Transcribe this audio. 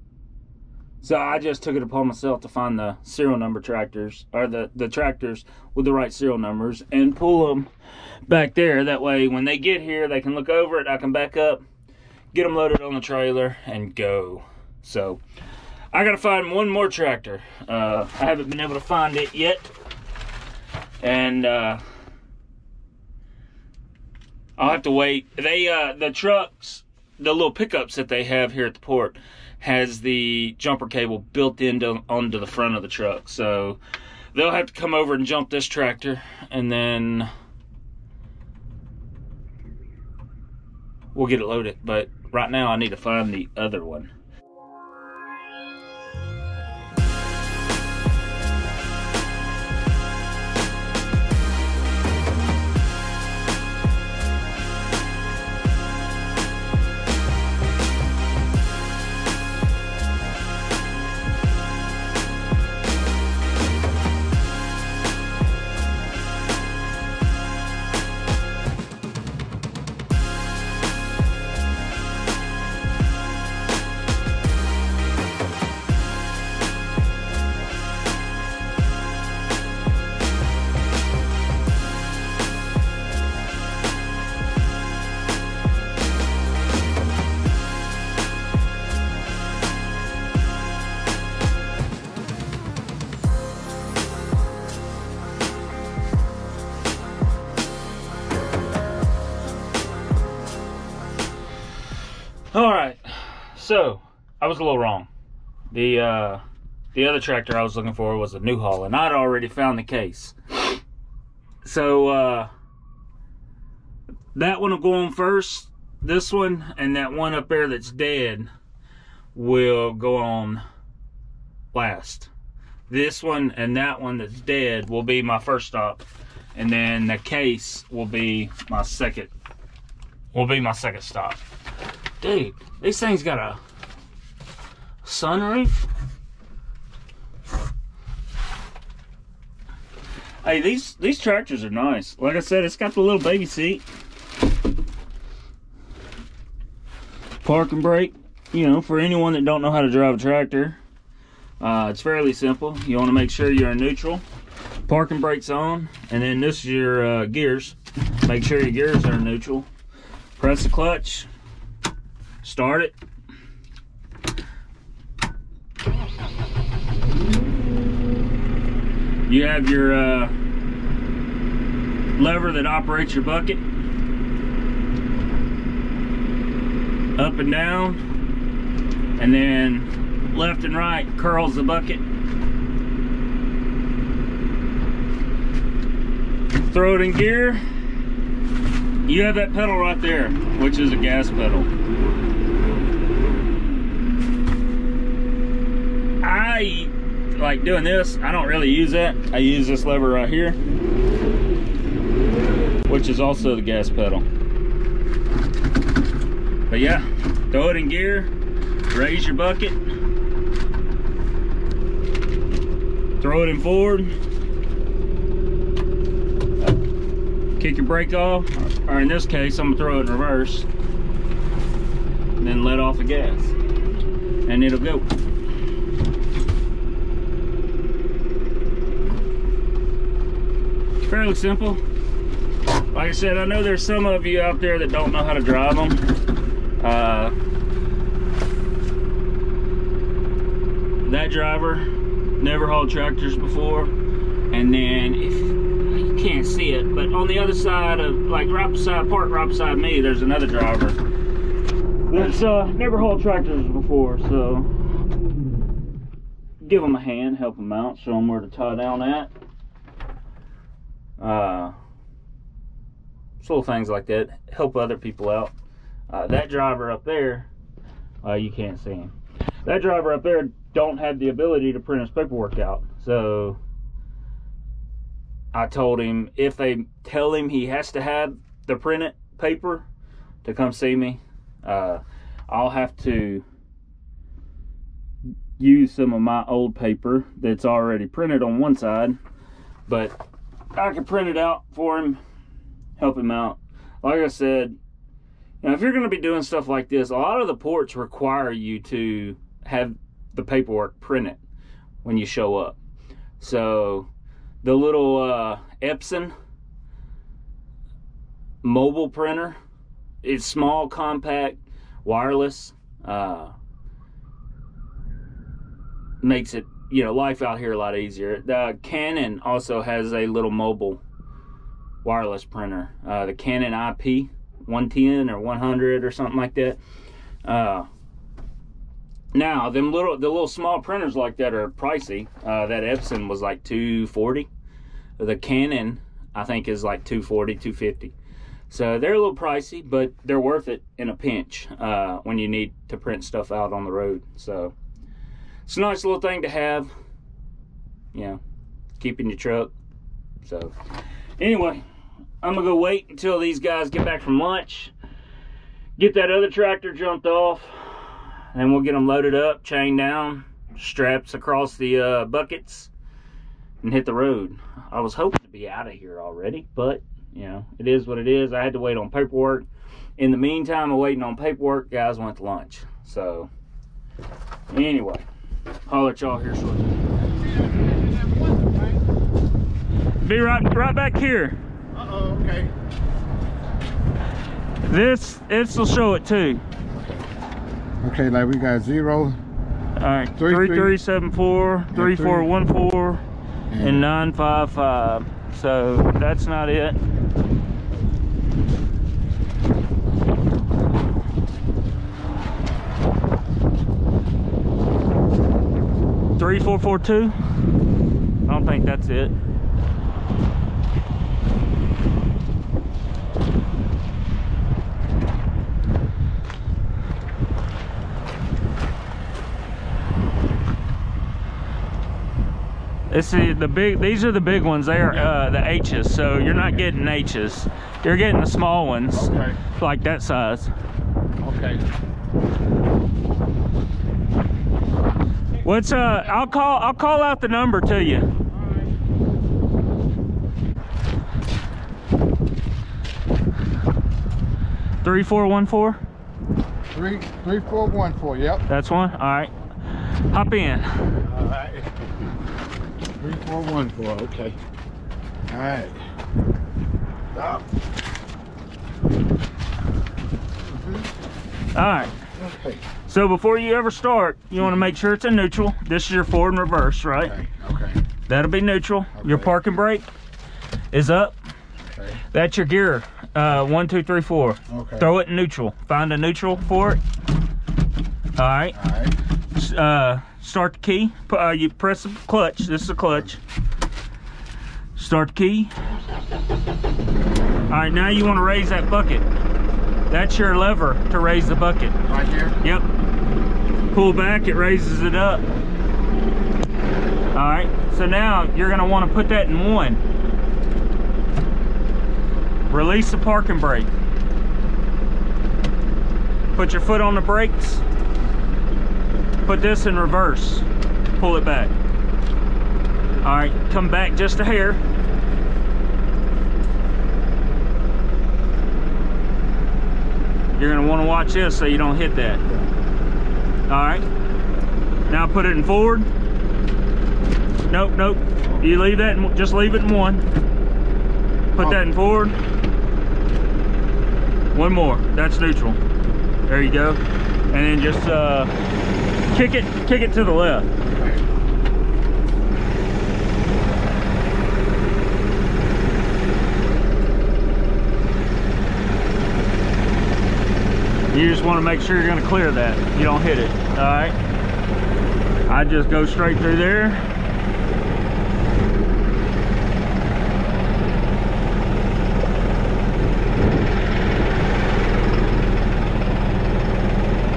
so I just took it upon myself to find the serial number tractors, or the, the tractors with the right serial numbers, and pull them back there. That way, when they get here, they can look over it. I can back up, get them loaded on the trailer, and go. So I gotta find one more tractor. Uh, I haven't been able to find it yet, and uh, I'll have to wait. They uh, the trucks, the little pickups that they have here at the port has the jumper cable built into onto the front of the truck. So they'll have to come over and jump this tractor and then we'll get it loaded. But right now I need to find the other one. So I was a little wrong. The uh, the other tractor I was looking for was a New Holland, and I'd already found the case. So uh, that one will go on first. This one and that one up there that's dead will go on last. This one and that one that's dead will be my first stop, and then the case will be my second. Will be my second stop. Dude, these things got a sunroof. Hey, these these tractors are nice. Like I said, it's got the little baby seat. Park and brake, you know, for anyone that don't know how to drive a tractor. Uh, it's fairly simple. You want to make sure you're in neutral. Parking brakes on, and then this is your uh, gears. Make sure your gears are neutral. Press the clutch, start it. You have your uh, lever that operates your bucket. Up and down. And then left and right curls the bucket. Throw it in gear. You have that pedal right there, which is a gas pedal. I like doing this. I don't really use that. I use this lever right here, which is also the gas pedal. But yeah, throw it in gear, raise your bucket, throw it in forward, kick your brake off, or in this case, I'm gonna throw it in reverse, and then let off the gas, and it'll go. Fairly simple. Like I said, I know there's some of you out there that don't know how to drive them. Uh, that driver never hauled tractors before. And then if you can't see it, but on the other side of like right beside park right beside me, there's another driver that's uh, never hauled tractors before. So give them a hand, help them out, show them where to tie down at. Uh, little things like that help other people out. Uh, that driver up there, uh, you can't see him. That driver up there don't have the ability to print his paperwork out. So I told him if they tell him he has to have the printed paper to come see me, uh, I'll have to use some of my old paper that's already printed on one side, but I can print it out for him, help him out. Like I said, know, if you're going to be doing stuff like this, a lot of the ports require you to have the paperwork printed when you show up. So the little uh, Epson mobile printer, it's small, compact, wireless. Uh, makes it you know life out here a lot easier. The Canon also has a little mobile wireless printer, uh, the Canon IP 110 or 100 or something like that. Uh, now them little the little small printers like that are pricey. Uh, that Epson was like 240. The Canon I think is like 240, 250. So they're a little pricey, but they're worth it in a pinch uh, when you need to print stuff out on the road. So it's a nice little thing to have, you know, keeping your truck. So anyway, I'm gonna go wait until these guys get back from lunch, get that other tractor jumped off, and we'll get them loaded up, chained down, straps across the uh, buckets, and hit the road. I was hoping to be out of here already, but you know, it is what it is. I had to wait on paperwork. In the meantime of waiting on paperwork, guys went to lunch. So, anyway, holler at y'all here shortly. Be right, right back here. Uh-oh, okay. This, this will show it too. Okay, like we got zero All right, Three, three three. three seven four three four one four and nine five five. So that's not it. Three four four two. I don't think that's it. This is the big. These are the big ones. They are uh, the H's. So you're not getting H's. You're getting the small ones, Okay. like that size. Okay. What's uh? I'll call. I'll call out the number to you. Three four one four. Three, three, four, one, four. Yep. That's one. All right. Hop in. All right. Three, four, one, four. Okay. All right. Stop. All right. Okay. So before you ever start, you want to make sure it's in neutral. This is your forward and reverse, right? Okay. Okay. That'll be neutral. Your parking brake is up. Okay. That's your gear. Uh, one, two, three, four. Okay. Throw it in neutral. Find a neutral for it. All right. All right. Uh, start the key. Uh, you press the clutch. This is the clutch. Start the key. All right. Now you want to raise that bucket. That's your lever to raise the bucket. Right here. Yep. Pull back, it raises it up. All right, so now you're gonna wanna put that in one. Release the parking brake. Put your foot on the brakes. Put this in reverse. Pull it back. All right, come back just a hair. You're gonna wanna watch this so you don't hit that. All right. Now put it in forward. Nope, nope. You leave that, in, just leave it in one. Put that in forward. One more. That's neutral. There you go. And then just uh, kick it, kick it to the left. You just want to make sure you're going to clear that. You don't hit it. All right. I just go straight through there.